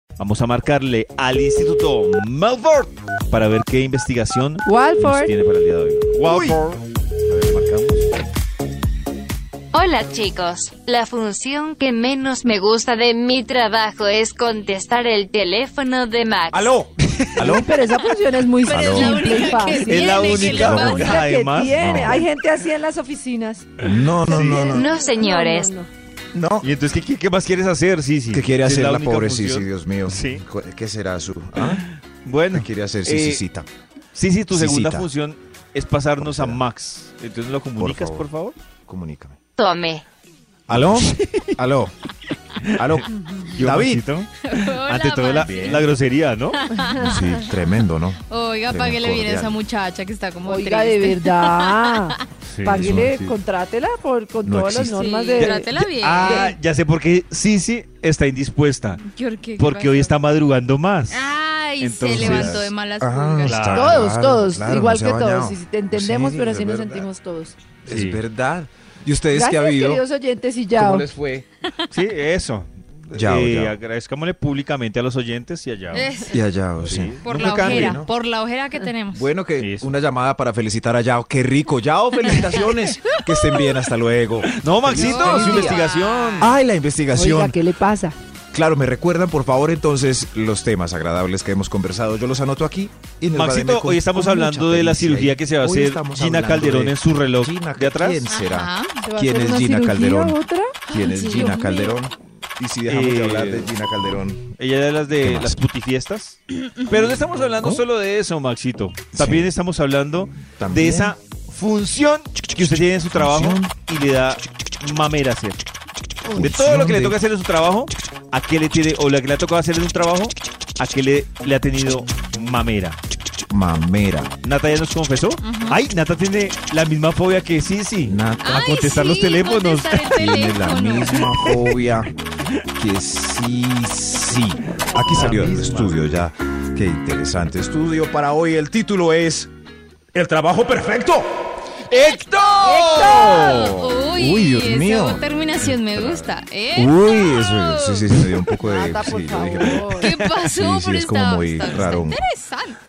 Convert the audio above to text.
Vamos a marcarle al Instituto Melford para ver qué investigación Walford. nos tiene para el día de hoy. Walford. A ver, marcamos. Hola chicos, la función que menos me gusta de mi trabajo es contestar el teléfono de Max. ¡Aló! ¿Aló? Pero esa función es muy Ah, Pero es la simple única y que fácil. Es la Tiene que única la única boca, que además. tiene. no. Hay gente así en las oficinas. No, no, no, no. No señores, No, no, no. ¿Y entonces ¿qué- qué, qué más quieres hacer, sí, sí? ¿Qué quiere Si es hacer la, única pobre función. Sisi, Dios mío? Sí. ¿Qué será su...? ¿Ah? Bueno, ¿Qué quiere hacer Eh, Sisicita? sí, sí, tu segunda Sisita. función es pasarnos a Por favor. Max. Entonces lo comunicas, por Por favor. Comunícame. tome. ¿Aló? ¿Aló? ¿Aló? David. Maxito, Hola, Ante todo la, Maxi. la grosería, ¿no? Sí, tremendo, ¿no? Oiga, Pero páguele bien a cordial. esa muchacha que está como no. Oiga, de triste. verdad. Sí. Páguele, eso sí. contrátela por, con No todas las existe. normas Sí, de... trátela bien. Ah, ya sé por qué Sisi está indispuesta. ¿Por qué? ¿Qué Porque pasó? Ah, hoy está madrugando más. Ay, Entonces- se levantó de malas Ah, Claro. pulgas. está Todos, claro, todos, claro, igual no se que ha todos. bañado. Sí, sí, te entendemos, Sí, pero así es nos verdad. sentimos todos. Sí. Es verdad. ¿Y ustedes qué ha Gracias, habido? queridos oyentes, y ya. fue? Sí, eso. Yao, Eh, yao. Agradezcámosle públicamente a los oyentes y allá. Eh, Y allá, o sí. Sí. por Nunca la cambie, ojera, ¿no? por la ojera que tenemos. Bueno, que Eso. una llamada para felicitar a Yao. ¡Qué rico! ¡Yao, felicitaciones! que estén bien, hasta luego. No, Maxito, No. su investigación. ¡Ay, la Oiga, investigación! ¿qué le pasa? Claro, me recuerdan, por favor, entonces, los temas agradables que hemos conversado. Yo los anoto aquí. Y nos va a Maxito, venir con- hoy estamos con hablando mucha de la felicidad. cirugía que se va a Hoy hacer estamos Gina hablando Calderón de en su reloj Gina, de atrás. ¿Quién será? Ajá. ¿Se va a ¿Quién hacer es una Gina cirugía, Calderón? otra? ¿Quién es Dios Gina mío. Calderón? Y si dejamos Eh, de hablar de Gina Calderón. Ella de las ¿Qué de más? las putifiestas. Pero no estamos hablando ¿Cómo? solo de eso, Maxito. También Sí. estamos hablando de También. esa función que usted tiene en su trabajo Función. y le da mamera hacer. De todo lo que le toca hacer en su trabajo, a qué le tiene, o la que le ha tocado hacer en su trabajo, a qué le, le ha tenido mamera. Mamera. Nata ya nos confesó. Ay, Nata tiene la misma fobia que sí, sí. Nata a contestar los teléfonos. contestar el tiene la teléfono. misma fobia que sí, sí. Aquí salió el estudio ya. Qué interesante estudio para hoy. El título es El trabajo perfecto. ¡Héctor! ¡Oh! Uy, Uy, Dios esa mío. terminación me gusta. ¿eh? Uy, eso sí, sí, sí, me dio un poco de. Nata, por sí, yo dije, favor. ¿Qué Sí, pasó? sí, Pero es como estaba muy bastante raro. Interesante.